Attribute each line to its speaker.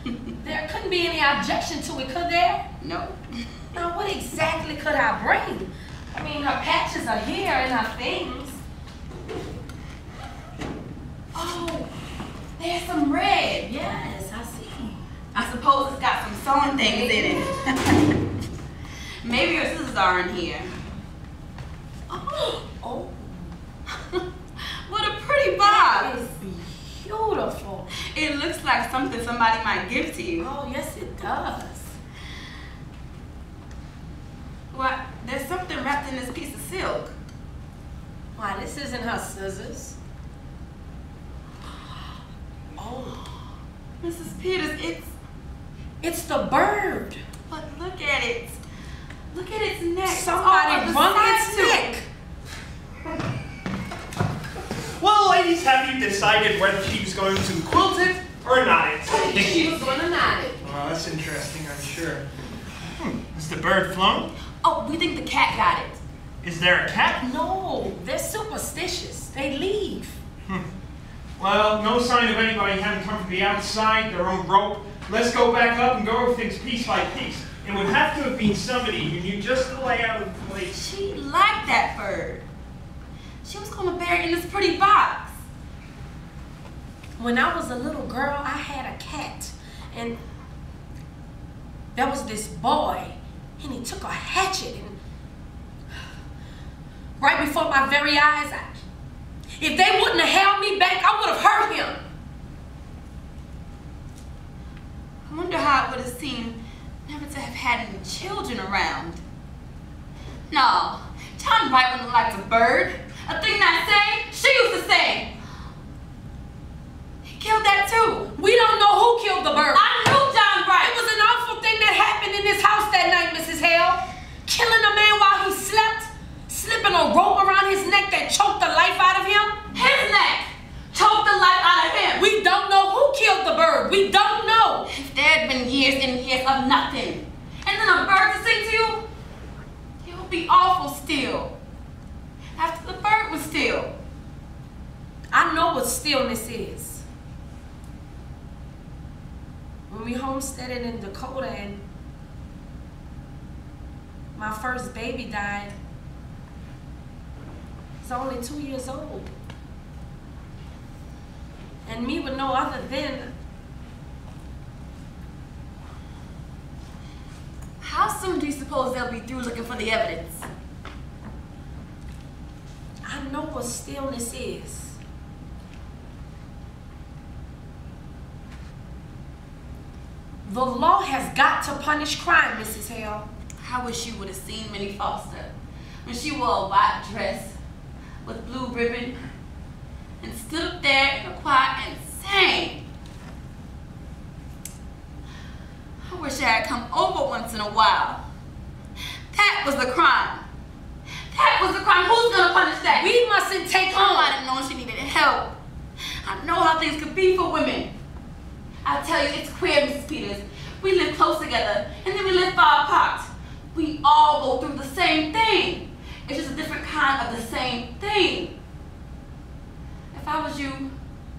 Speaker 1: there couldn't be any objection to it, could there?
Speaker 2: No?
Speaker 1: Now, what exactly could I bring? I mean, her patches are here and her things.
Speaker 2: Oh, there's some red.
Speaker 1: Yes, I see.
Speaker 2: I suppose it's got some sewing things in it. Maybe your scissors are in here.
Speaker 1: Oh, oh
Speaker 2: what a pretty box.
Speaker 1: is beautiful.
Speaker 2: It looks like something somebody might give to you.
Speaker 1: Oh, yes, it does.
Speaker 2: What? There's something wrapped in this piece of silk.
Speaker 1: Why, this isn't her scissors. Oh,
Speaker 2: Mrs. Peters, it's.
Speaker 1: it's the bird.
Speaker 2: But look at it. Look at its neck. It's
Speaker 1: Somebody
Speaker 2: of the
Speaker 1: wrung its neck.
Speaker 3: Well, ladies, have you decided whether she's going to quilt it or not? it?
Speaker 1: She was gonna knot it.
Speaker 3: Well, that's interesting, I'm sure. Hmm. Is the bird flown?
Speaker 2: Oh, we think the cat got it.
Speaker 3: Is there a cat?
Speaker 1: No, they're superstitious. They leave.
Speaker 3: Well, no sign of anybody having come from the outside, their own rope. Let's go back up and go over things piece by piece. It would have to have been somebody who knew just the layout of the place.
Speaker 2: She liked that bird. She was gonna bury it in this pretty box.
Speaker 1: When I was a little girl, I had a cat, and there was this boy. and he took a hatchet and right before my very eyes, I, if they wouldn't have held me back, I would have hurt him.
Speaker 2: I wonder how it would have seemed never to have had any children around. No, John Wright wouldn't like a bird. A thing that sang, she used to sing. He killed that too.
Speaker 1: We don't know who killed the bird.
Speaker 2: I knew John Wright.
Speaker 1: It was an awful thing that happened in this house that night, Mrs. Hale. Killing a man while he slept, slipping a rope around his neck that choked the life out of him.
Speaker 2: His neck choked the life out of him.
Speaker 1: We don't know who killed the bird. We don't know.
Speaker 2: If there had been years and years of nothing, and then a bird to sing to you, it would be awful still. After the bird was still.
Speaker 1: I know what stillness is. When we homesteaded in Dakota and my first baby died, I was only two years old. And me with no other then,
Speaker 2: How soon do you suppose they'll be through
Speaker 1: I know what stillness is. The law has got to punish crime, Mrs. Hale.
Speaker 2: I wish you would have seen Minnie Foster when she wore a white dress with blue ribbon and stood up there in the choir and sang. I wish I had come over once in a while. That was the crime. That was the crime. Who's gonna punish that?
Speaker 1: We mustn't take
Speaker 2: Oh, I
Speaker 1: on.
Speaker 2: didn't know she needed help. I know how things could be for women. I tell you, it's queer, Mrs. Peters. We live close together, and then we live far apart. We all go through the same thing. It's just a different kind of the same thing. If I was you,